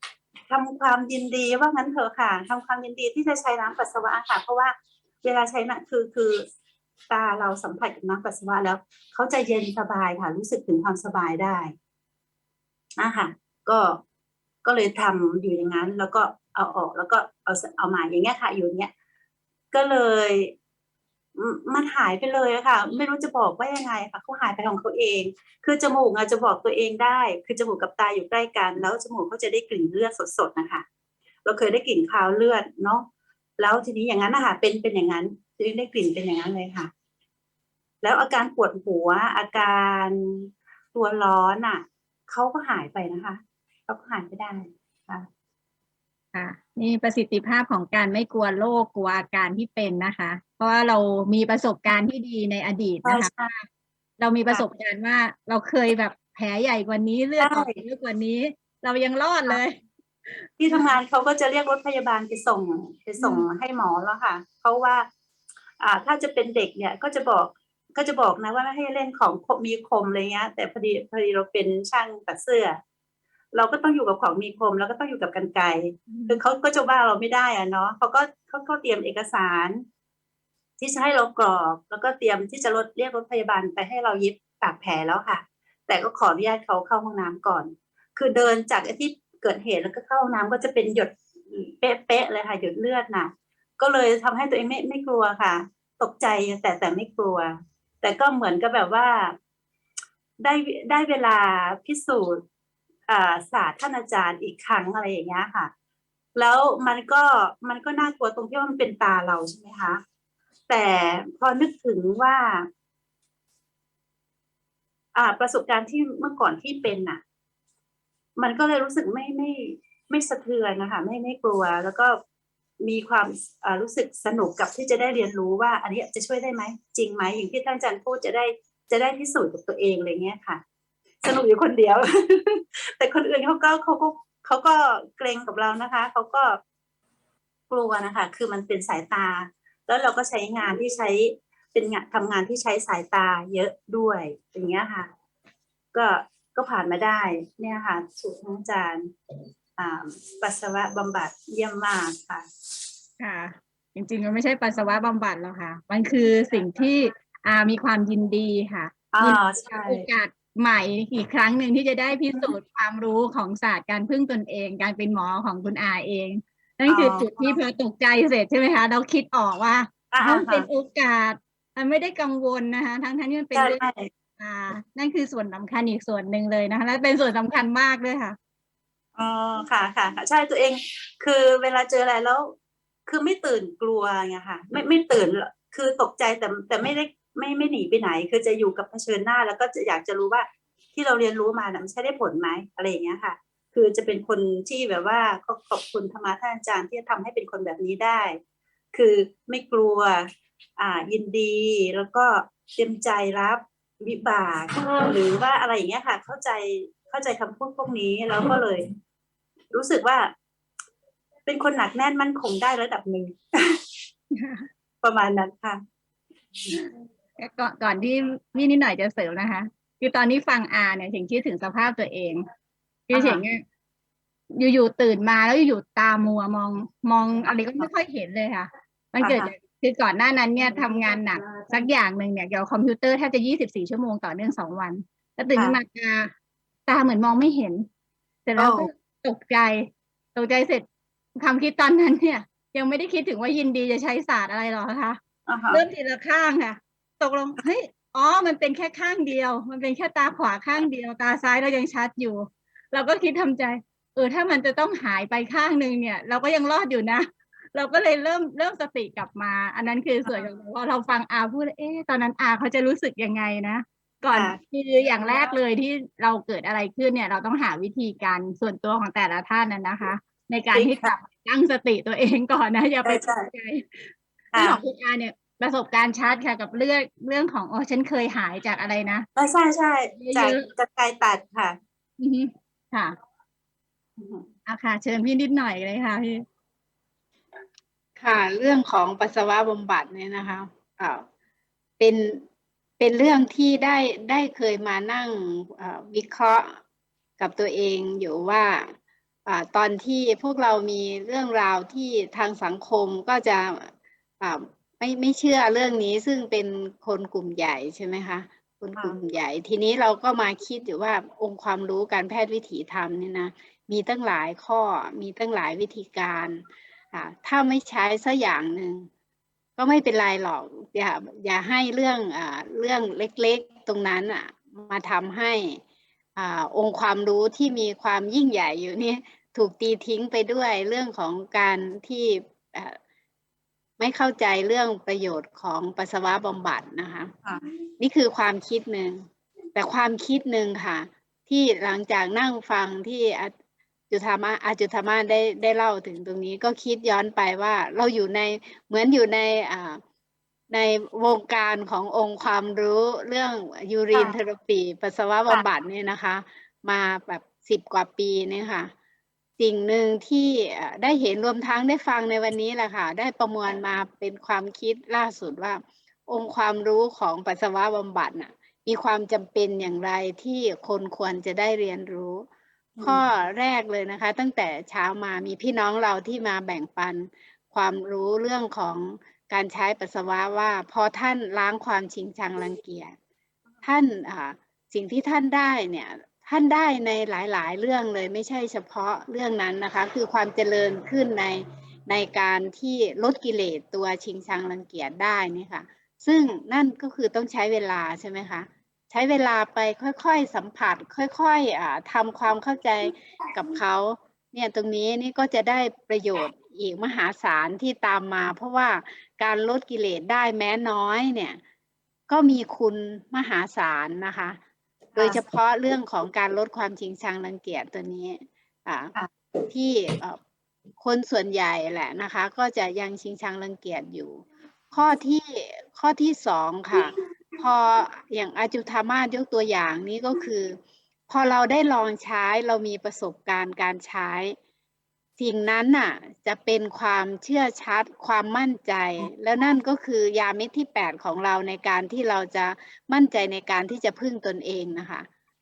ทำความยินดีว่างั้นเถอะค่ะทำความยินดีที่จะใช้น้ำปัสสาวะค่ะ เพราะว่าเวลาใช้น่ะคือคือตาเราสัมผัสกับน้ำปัสสาวะแล้วเขาจะเย็นสบายค่ะ รู้สึกถึงความสบายได้นะคะก็ก็เลยทำอยู่อย่างนั้น แล้วก็เอาออกแล้วก็เอาเอามาอย่างเงี้ยค่ะอยู่เงี้ยก็เลย มันหายไปเลยค่ะ ไม่รู้จะบอกว่ายังไงค่ะเขาหายไปของเขาเอง คือจมูกอาจจะบอกตัวเองได้ คือจมูกกับตาอยู่ใกล้กัน แล้วจมูกเขาจะได้กลิ่นเลือดสดๆนะคะ เราเคยได้กลิ่นคาวเลือดเนาะแล้วทีนี้อย่างนั้นนะคะเป็นเป็นอย่างนั้นจะได้กลิ่นเป็นอย่างนั้นเลยค่ะ แล้วอาการปวดหัวอาการตัวร้อนอะเขาก็หายไปนะคะเขาก็หายไปได้ค่ะค่ะนี่ประสิทธิภาพของการไม่กลัวโรคกลัวอาการที่เป็นนะคะ เพราะว่าเรามีประสบการณ์ที่ดีในอดีตใช่นะคะใช่เรามีประสบการณ์ว่าเราเคยแบบแผลใหญ่กว่านี้เลือดออกใช่เยอะกว่านี้ เรายังรอดเลย ที่ทำงานเขาก็จะเรียกรถพยาบาลไปส่งไปส่งอืมให้หมอแล้วค่ะเพราะว่า อ่าถ้าจะเป็นเด็กเนี่ยก็จะบอกก็จะบอกนะว่าไม่ให้เล่นของคมมีคมอะไรเงี้ย แต่พอดีพอดีเราเป็นช่างตัดเสื้อ เราก็ต้องอยู่กับของมีคม แล้วก็ต้องอยู่กับกันไกรคือเขาก็จะว่าเราไม่ได้อะเนาะเขาก็เขาก็เตรียมเอกสาร ที่จะให้เรากรอกแล้วก็เตรียมที่จะรถเรียกรถพยาบาลไปให้เราเย็บปากแผลแล้วค่ะ แต่ก็ขออนุญาตเขาเข้าห้องน้ำก่อน คือเดินจากที่เกิดเหตุแล้วก็เข้าห้องน้ำก็จะเป็นหยดเป๊ะๆเลยค่ะหยดเลือดน่ะก็เลยทำให้ตัวเองไม่ไม่กลัวค่ะ ตกใจแต่แต่ไม่กลัว แต่ก็เหมือนกับแบบว่า ได้ได้เวลาพิสูจน์ศาสตร์ท่านอาจารย์อีกครั้งอะไรอย่างเงี้ยค่ะ แล้วมันก็มันก็น่ากลัวตรงที่ว่ามันเป็นตาเราใช่ไหมคะ แต่พอนึกถึงว่าอ่าประสบการณ์ที่เมื่อก่อนที่เป็นน่ะ มันก็เลยรู้สึกไม่ไม่ไม่สะเทือนนะคะไม่ไม่กลัว แล้วก็มีความอ่ารู้สึกสนุกกับที่จะได้เรียนรู้ว่า อันนี้จะช่วยได้ไหมจริงไหมอย่างที่ท่านอาจารย์พูดจะได้จะได้พิสูจน์กับตัวเองอะไรเงี้ยค่ะ สนุกอยู่คนเดียว แต่คนอื่นเขาก็เขาก็เขาก็เกรงกับเรานะคะเขาก็กลัวนะคะ คือมันเป็นสายตา แล้วเราก็ใช้งานที่ใช้เป็นงานทำงานที่ใช้สายตาเยอะด้วย อย่างเงี้ยค่ะ ก็ก็ผ่านมาได้ เนี่ยค่ะสูตรของอาจารย์อ่าปัสสาวะบำบัดเยี่ยมมากค่ะ ค่ะ จริงๆมันไม่ใช่ปัสสาวะบำบัดหรอกค่ะ มันคือสิ่งที่อ่ามีความยินดีค่ะอ่ายินดีใช่กับโอกาสใหม่อีกครั้งหนึ่งที่จะได้พิสูจน์ความรู้ของศาสตร์การพึ่งตนเอง การเป็นหมอของคุณอาเอง นั่นคือจุดที่พอตกใจเสร็จใช่ไหมคะ เราคิดออกว่าอ่ามันเป็นโอกาสมันไม่ได้กังวลนะคะ ทั้งทั้งๆที่มันเป็นใช่เรื่องใช่อ่า นั่นคือส่วนสำคัญอีกส่วนหนึ่งเลยนะคะ และเป็นส่วนสำคัญมากด้วยค่ะอ๋อค่ะค่ะค่ะใช่ตัวเอง คือเวลาเจออะไรแล้ว คือไม่ตื่นกลัวไงค่ะ ไม่ไม่ตื่นหรอกคือตกใจแต่แต่ไม่ได้ไม่ไม่หนีไปไหน คือจะอยู่กับเผชิญหน้า แล้วก็จะอยากจะรู้ว่าที่เราเรียนรู้มาน่ะมันใช้ได้ผลไหมอะไรอย่างเงี้ยค่ะ คือจะเป็นคนที่แบบว่าก็ขอบคุณธรรมะท่านอาจารย์ที่ทำให้เป็นคนแบบนี้ได้ คือไม่กลัวอ่ายินดีแล้วก็เตรียมใจรับวิบากหรือว่าอะไรอย่างเงี้ยค่ะ เข้าใจเข้าใจคำพูดพวกนี้แล้วก็เลย รู้สึกว่า เป็นคนหนักแน่นมั่นคงได้ระดับหนึ่งประมาณนั้นค่ะก่อนก่อนที่พี่นิดหน่อยจะเสริมนะคะ คือตอนนี้ฟังอาเนี่ยถึงคิดถึงสภาพตัวเอง คืออ่าฮะเฉยเนี่ยอยู่ๆตื่นมาแล้วอยู่ๆตามัวมองมองอะไรก็ไม่ค่อยเห็นเลยค่ะ มันเกิดจากคือก่อนหน้านั้นเนี่ยทำงานหนักสักอย่างหนึ่งเนี่ยเกี่ยวกับคอมพิวเตอร์แทบจะยี่สิบสี่ชั่วโมงต่อเนื่องสองวัน แล้วตื่นขึ้นมาตาตาเหมือนมองไม่เห็นเสร็จแล้วก็ตกใจ ตกใจเสร็จความคิดตอนนั้นเนี่ย ยังไม่ได้คิดถึงว่ายินดีจะใช้ศาสตร์อะไรหรอกนะคะอ่าฮะเริ่มทีละข้างค่ะ ตกลงเฮ้ยอ๋อ มันเป็นแค่ข้างเดียว มันเป็นแค่ตาขวาข้างเดียว ตาซ้ายเรายังชัดอยู่ เราก็คิดทำใจ เออถ้ามันจะต้องหายไปข้างหนึ่งเนี่ย เราก็ยังรอดอยู่นะ เราก็เลยเริ่มเริ่มสติกลับมา อันนั้นคือส่วนของพอเราฟังอาพูดเอ๊ะตอนนั้นอาเขาจะรู้สึกยังไงนะก่อนค่ะคืออย่างแรกเลยที่เราเกิดอะไรขึ้นเนี่ย เราต้องหาวิธีการส่วนตัวของแต่ละท่านนั้นนะคะ ในการที่กลับตั้งสติตัวเองก่อนนะอย่าไปตกใจค่ะเรื่องของคุณอาเนี่ยประสบการณ์ชัดค่ะ กับเรื่องเรื่องของอ๋อฉันเคยหายจากอะไรนะใช่ใช่ใช่จากเยอะจากไกลตัดค่ะอือฮึ ค่ะอือฮึอาค่ะ เชิญพี่นิดหน่อยเลยค่ะพี่ ค่ะ เรื่องของปัสสาวะบำบัดเนี่ยนะคะอ่าเป็นเป็นเรื่องที่ได้ได้เคยมานั่งอ่าวิเคราะห์กับตัวเองอยู่ว่าอ่าตอนที่พวกเรามีเรื่องราวที่ทางสังคมก็จะอ่าไม่ไม่เชื่อเรื่องนี้ซึ่งเป็นคนกลุ่มใหญ่ใช่ไหมคะ คนกลุ่มใหญ่ ทีนี้เราก็มาคิดอยู่ว่าองค์ความรู้การแพทย์วิถีธรรมเนี่ยนะมีตั้งหลายข้อมีตั้งหลายวิธีการอ่าถ้าไม่ใช้สักอย่างหนึ่งก็ไม่เป็นไรหรอกอย่าอย่าให้เรื่องอ่าเรื่องเล็กๆตรงนั้นอะมาทำให้อ่าองค์ความรู้ที่มีความยิ่งใหญ่อยู่นี่ถูกตีทิ้งไปด้วยเรื่องของการที่ ไม่เข้าใจเรื่องประโยชน์ของปัสสาวะบำบัดนะคะค่ะนี่คือความคิดหนึ่ง แต่ความคิดหนึ่งค่ะ ที่หลังจากนั่งฟังที่อาจุธรรมะอาจุธรรมะได้ได้เล่าถึงตรงนี้ก็คิดย้อนไปว่าเราอยู่ในเหมือนอยู่ในอ่าในวงการขององค์ความรู้เรื่องยูรินค่ะเทอราปีปัสสาวะบำบัดเนี่ยนะคะ มาแบบสิบกว่าปีเนี่ยค่ะ สิ่งหนึ่งที่เอ่อได้เห็นรวมทั้งได้ฟังในวันนี้แหละค่ะ ได้ประมวลมาเป็นความคิดล่าสุดว่า องค์ความรู้ของปัสสาวะบำบัดน่ะ มีความจำเป็นอย่างไรที่คนควรจะได้เรียนรู้อืมข้อแรกเลยนะคะ ตั้งแต่เช้ามามีพี่น้องเราที่มาแบ่งปัน ความรู้เรื่องของการใช้ปัสสาวะว่า พอท่านล้างความชิงชังรังเกียจท่านอ่าสิ่งที่ท่านได้เนี่ย ท่านได้ในหลาย ๆ เรื่องเลยไม่ใช่เฉพาะเรื่องนั้นนะคะ คือความเจริญขึ้นในในการที่ลดกิเลสตัวชิงชังรังเกียจได้นี่ค่ะ ซึ่งนั่นก็คือต้องใช้เวลาใช่ไหมคะ ใช้เวลาไปค่อยๆสัมผัส ค่อยๆทำความเข้าใจกับเขาเนี่ยตรงนี้นี่ก็จะได้ประโยชน์อีกมหาศาลที่ตามมา เพราะว่าการลดกิเลสได้แม้น้อยเนี่ย ก็มีคุณมหาศาลนะคะ โดยเฉพาะเรื่องของการลดความชิงชังรังเกียจตัวนี้อ่าค่ะที่เอ่อคนส่วนใหญ่แหละนะคะ ก็จะยังชิงชังรังเกียจอยู่ ข้อที่ข้อที่สองค่ะ พออย่างอาจุธามาศยกตัวอย่างนี้ก็คือ พอเราได้ลองใช้เรามีประสบการณ์การใช้ สิ่งนั้นน่ะ จะเป็นความเชื่อชัดความมั่นใจ แล้วนั่นก็คือยาเม็ดที่แปดของเราในการที่เราจะมั่นใจในการที่จะพึ่งตนเองนะคะ